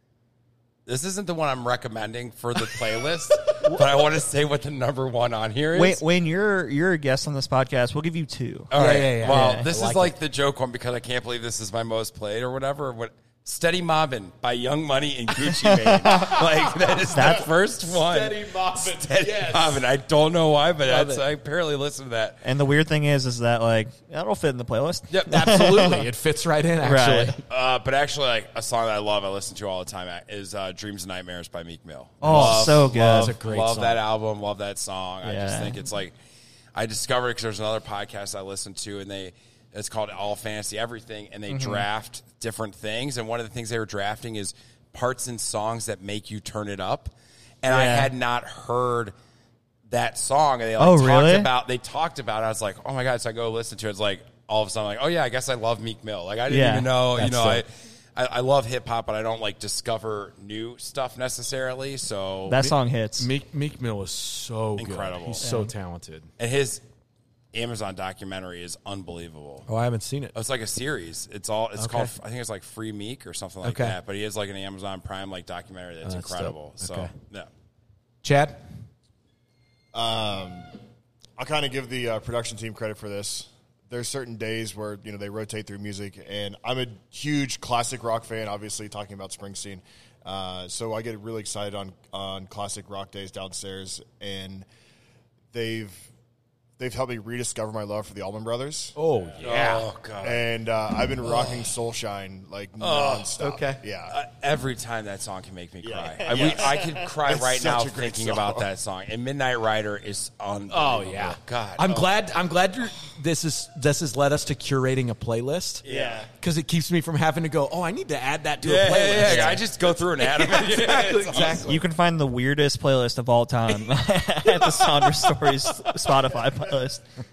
This isn't the one I'm recommending for the playlist, but I want to say what the number one on here is. Oh. Wait, Wayne, you're you're a guest on this podcast. We'll give you two. All Yeah, right. yeah, yeah. Well, Yeah. this I like is like the joke one because I can't believe this is my most played or whatever. What Steady Mobbin by Young Money and Gucci Mane. like that is that first one. Steady Mobbin. Mobbin. I don't know why, but that's, I apparently listened to that. And the weird thing is, is that like that'll fit in the playlist. Yep. absolutely, it fits right in. Actually, Right. Uh, but actually, like a song that I love, I listen to all the time is uh, "Dreams and Nightmares" by Meek Mill. Oh, so good. Love, That's a great love song. that album. Love that song. I just Yeah. think it's like I discovered because there's another podcast I listen to, and they it's called All Fantasy Everything, and they Mm-hmm. draft different things. And one of the things they were drafting is parts in songs that make you turn it up. And I Yeah. had not heard that song, and they like, Oh, talked really? about they talked about. It. I was like, oh my god! So I go listen to it. It's like all of a sudden, I'm like, oh yeah, I guess I love Meek Mill. Like I didn't Yeah. even know. You That's know, the- I. I, I love hip hop, but I don't like discover new stuff necessarily. So That song hits. Meek, Meek Mill is so good. Incredible. He's so talented. and his Amazon documentary is unbelievable. Oh, I haven't seen it. It's like a series. It's all. It's Okay. called. I think it's like Free Meek or something like Okay. Oh, that. But he has like an Amazon Prime like documentary that's, that's dope. incredible. So Okay. yeah. Chad, Um, I'll kind of give the uh, production team credit for this. There's certain days where you know they rotate through music, and I'm a huge classic rock fan. Obviously, talking about Springsteen, uh, so I get really excited on on classic rock days downstairs, and they've they've helped me rediscover my love for the Allman Brothers. Oh, Yeah. Oh god. And uh, I've been rocking Soul Shine like nonstop. Oh, okay. yeah. Uh, every time that song can make me cry. Yeah. I, we, I could cry It's right such now a great thinking song. about that song. And Midnight Rider is on. Oh yeah, God. I'm Oh. glad. I'm glad you're, this is this has led us to curating a playlist. Yeah. because it keeps me from having to go. Oh, I need to add that to a Yeah, playlist. yeah, yeah. I just go through and add them. Yeah, exactly. it's awesome. exactly. You can find the weirdest playlist of all time at the Sonder Stories Spotify playlist.